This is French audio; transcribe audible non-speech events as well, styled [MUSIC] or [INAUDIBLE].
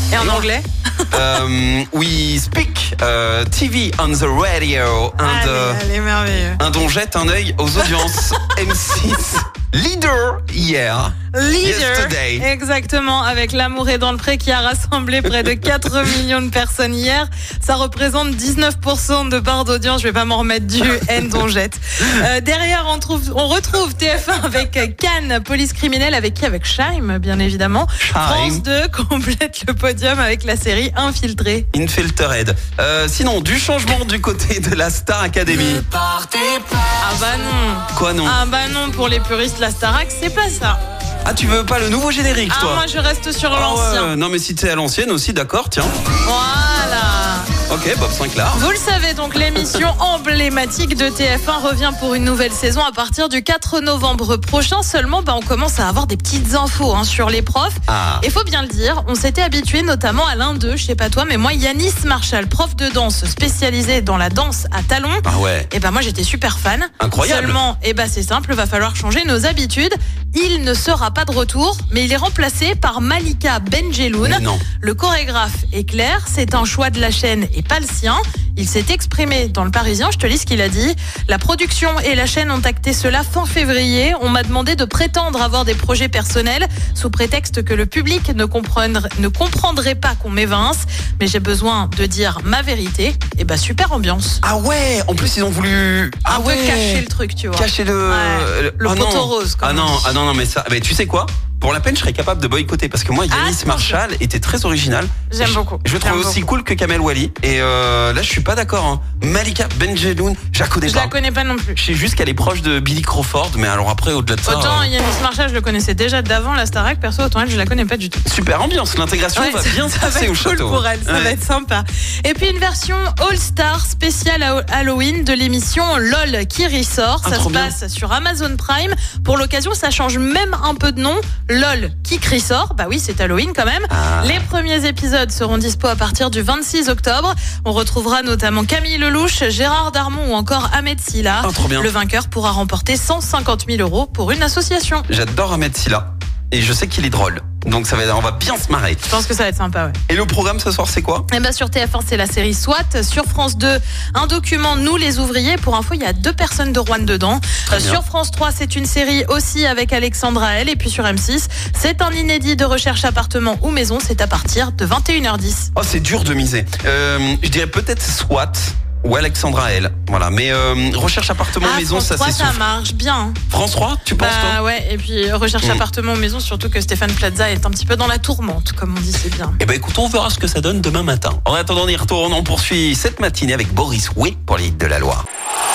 Et en anglais um, we speak uh, TV on the radio Ah, and uh, Allez, allez, merveilleux. and on jette un œil [LAUGHS] aux audiences. M6 leader hier. Leader, Yesterday. exactement, avec L'amour est dans le pré qui a rassemblé près [LAUGHS] de 4 millions de personnes hier. Ça représente 19% de part d'audience. Je vais pas m'en remettre [LAUGHS] du N dont jette. Euh, derrière, on, trouve, on retrouve TF1 avec Cannes, police criminelle, avec qui Avec Scheim, bien évidemment. France 2 complète le podium avec la série Infiltré. Infiltered. Euh, sinon, du changement du côté de la Star Academy. Ah bah non Quoi non Ah bah non, pour les puristes, la Starac, c'est pas ça. Ah, tu veux pas le nouveau générique, Ah, toi moi je reste sur Ah ouais, l'ancien. ouais, Non, mais si t'es à l'ancienne aussi, d'accord, tiens. Voilà. Ok, Bob Sinclair. Vous le savez donc, l'émission emblématique de TF1 revient pour une nouvelle saison à partir du 4 novembre prochain. Seulement, bah, on commence à avoir des petites infos hein, sur les profs. Ah. Et faut bien le dire, on s'était habitué notamment à l'un d'eux, je sais pas toi, mais moi, Yanis Marshall, prof de danse spécialisé dans la danse à talons. Ah ouais. Et ben moi j'étais super fan. Incroyable. Seulement, et ben c'est simple, va falloir changer nos habitudes. Il ne sera pas de retour, mais il est remplacé par Malika Benjeloun. Mais non. Le chorégraphe est clair, c'est un choix de la chaîne et pas le sien. Il s'est exprimé dans le Parisien, je te lis ce qu'il a dit. La production et la chaîne ont acté cela fin février. On m'a demandé de prétendre avoir des projets personnels sous prétexte que le public ne, comprendre- ne comprendrait pas qu'on m'évince. Mais j'ai besoin de dire ma vérité. Et ben super ambiance. Ah ouais, en plus, ils ont voulu. Un Ah peu ouais. cacher le truc, tu vois. Cacher le. Ouais, le Ah non. poteau rose, comme Ah on non, dit. ah non, non, mais ça. Mais tu sais quoi Pour la peine, je serais capable de boycotter parce que moi, Yanis Attention. Marshall était très original. J'aime beaucoup. Je le trouvais J'aime aussi cool que Kamel Wally. Et euh, là, je suis pas d'accord. hein. Malika Benjeloun, je la connais Je pas. la connais pas non plus. Je sais juste qu'elle est proche de Billy Crawford, mais alors après, au-delà de ça. Autant euh, Yannis Marshall, je le connaissais déjà d'avant, la Starac, perso, autant elle, je la connais pas du tout. Super ambiance, l'intégration Ouais, va ça- bien se ça va passer être Ah, au cool château. pour elle, ça Ouais. va être sympa. Et puis une version All-Star spéciale à- Halloween de l'émission LOL qui ressort. Ah, ça trop se bien. passe sur Amazon Prime. Pour l'occasion, ça change même un peu de nom. LOL qui ressort. Bah oui, c'est Halloween quand même. Ah. Les premiers épisodes seront dispo à partir du 26 octobre. On retrouvera notamment Camille Lelouch, Gérard Darmon ou encore Ahmed Silla. Ah, trop bien. Le vainqueur pourra remporter 150 000 euros pour une association. J'adore Ahmed Silla. Et je sais qu'il est drôle. Donc ça va, on va bien se marrer. Je pense que ça va être sympa, ouais. Et le programme ce soir, c'est quoi Eh ben, sur TF1, c'est la série SWAT. Sur France 2, un document Nous les ouvriers. Pour info, il y a deux personnes de Rouen dedans. Euh, bien. sur France 3, c'est une série aussi avec Alexandra L. Et puis sur M6, c'est un inédit de recherche appartement ou maison. C'est à partir de 21h10. Oh, c'est dur de miser. Euh, je dirais peut-être SWAT ou Alexandra L. Voilà, mais euh, recherche appartement Ah, maison, France ça 3, c'est ça sûr. marche bien. France 3, tu penses toi Bah ouais, et puis euh, recherche Mm. appartement ou maison, surtout que Stéphane Plaza est un petit peu dans la tourmente, comme on dit, c'est bien. Eh ben écoute, on verra ce que ça donne demain matin. En attendant, on y retourne. On poursuit cette matinée avec Boris Way pour les hits de la Loire.